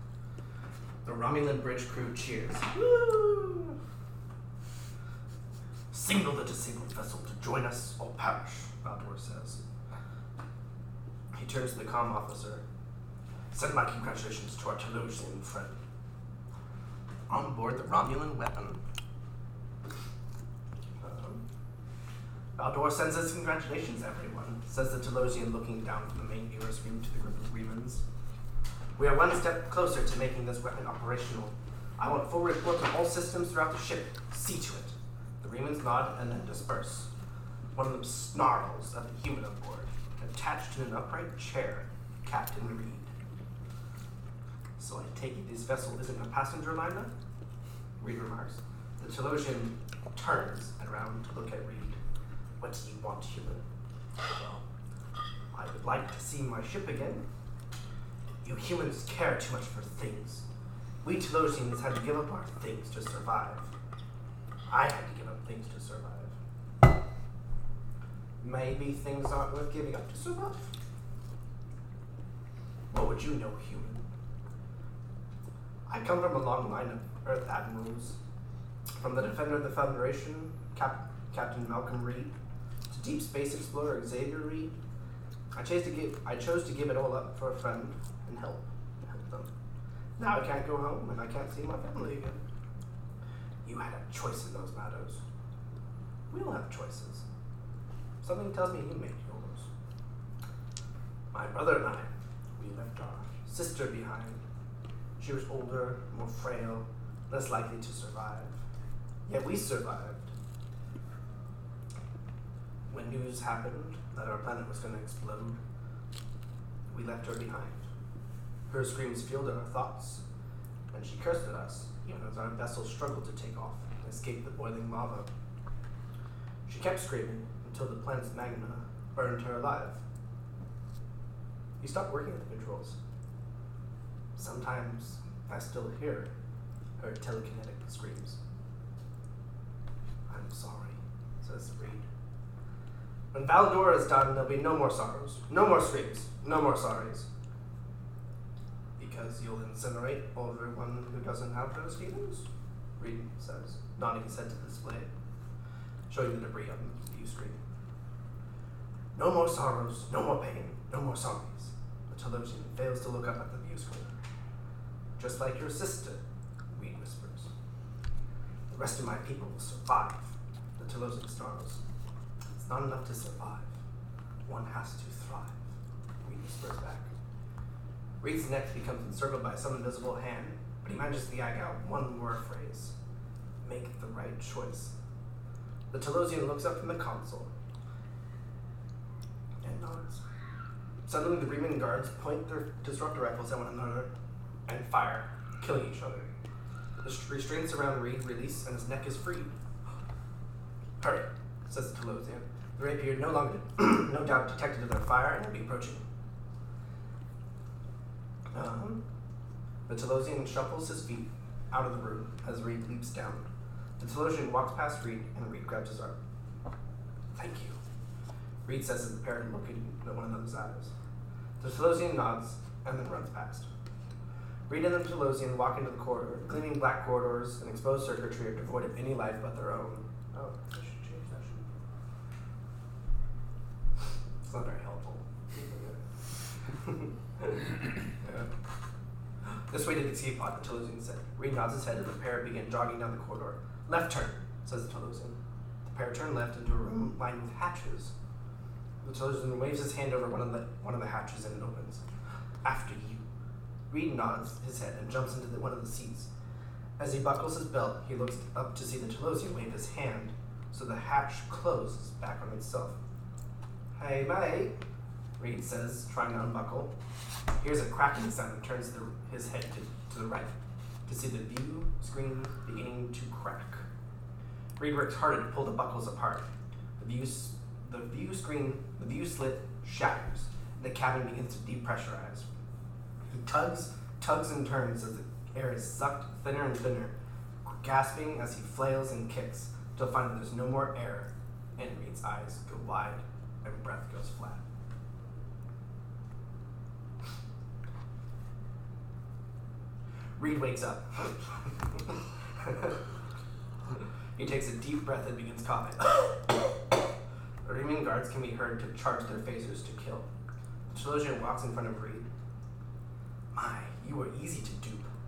The Romulan bridge crew cheers. Woo! Signal the disabled vessel to join us or perish, Valdor says. He turns to the comm officer. Send my congratulations to our Telosian friend. On board the Romulan weapon. Um, Aldor sends his congratulations, everyone, says the Telosian, looking down from the main viewer screen to the group of Remans. We are one step closer to making this weapon operational. I want full reports on all systems throughout the ship. See to it. The Remans nod and then disperse. One of them snarls at the human on board, attached to an upright chair, Captain Reed. So I take it this vessel isn't a passenger liner? Reed remarks. The Telosian turns around to look at Reed. What do you want, human? Well, I would like to see my ship again. You humans care too much for things. We Telosians had to give up our things to survive. I had to give up things to survive. Maybe things aren't worth giving up to survive? What would you know, human? I come from a long line of Earth admirals, from the Defender of the Federation, Cap- Captain Malcolm Reed, to Deep Space Explorer Xavier Reed. I chose to give I chose to give it all up for a friend and help help them. Now I can't go home and I can't see my family again. You had a choice in those matters. We all have choices. Something tells me you made yours. My brother and I, we left our sister behind. She was older, more frail, less likely to survive. Yet we survived. When news happened that our planet was going to explode, we left her behind. Her screams filled our thoughts, and she cursed at us, even as our vessel struggled to take off and escape the boiling lava. She kept screaming until the planet's magma burned her alive. You stopped working at the controls. Sometimes I still hear her telekinetic screams. I'm sorry, says Reed. When Valdor is done, there'll be no more sorrows, no more screams, no more sorries. Because you'll incinerate everyone who doesn't have those feelings? Reed says, nodding his head to the display, showing the debris on the view screen. No more sorrows, no more pain, no more sorries. The Telosian fails to look up at the view screen. Just like your sister, Reed whispers. The rest of my people will survive, the Telosian snarls. It's not enough to survive. One has to thrive. Reed whispers back. Reed's neck becomes encircled by some invisible hand, but he manages to yank out one word phrase. Make the right choice. The Telosian looks up from the console and nods. Suddenly, the Riemann guards point their disruptor rifles at one another and fire, killing each other. The sh- restraints around Reed release, and his neck is freed. Hurry, says the Telosian. The rapier no longer, no doubt, detected their fire and will be approaching. Um, the Telosian shuffles his feet out of the room as Reed leaps down. The Telosian walks past Reed, and Reed grabs his arm. Thank you, Reed says as the pair look into one another's eyes. The Telosian nods and then runs past. Reed and the Pelosian walk into the corridor, gleaming black corridors and exposed circuitry are devoid of any life but their own. Oh, I should change that. shouldn't I? It's not very helpful. Yeah. This way to the teapot, the Telosian said. Reed nods his head and the pair begin jogging down the corridor. Left turn, says the Telosian. The pair turn left into a room lined with hatches. The Telosian waves his hand over one of the one of the hatches and it opens. After you. Reed nods his head and jumps into the, one of the seats. As he buckles his belt, he looks up to see the Telosian wave his hand, so the hatch closes back on itself. Hey, mate, Reed says, trying to unbuckle. Hears a cracking sound and turns the, his head to, to the right to see the view screen beginning to crack. Reed works harder to pull the buckles apart. The view, s- the view screen, the view slit shatters, and the cabin begins to depressurize. He tugs, tugs, and turns as the air is sucked thinner and thinner, gasping as he flails and kicks, till finally there's no more air, and Reed's eyes go wide and breath goes flat. Reed wakes up. he takes a deep breath and begins coughing. the Riemann guards can be heard to charge their phasers to kill. Shalosian walks in front of Reed. My, you were easy to dupe.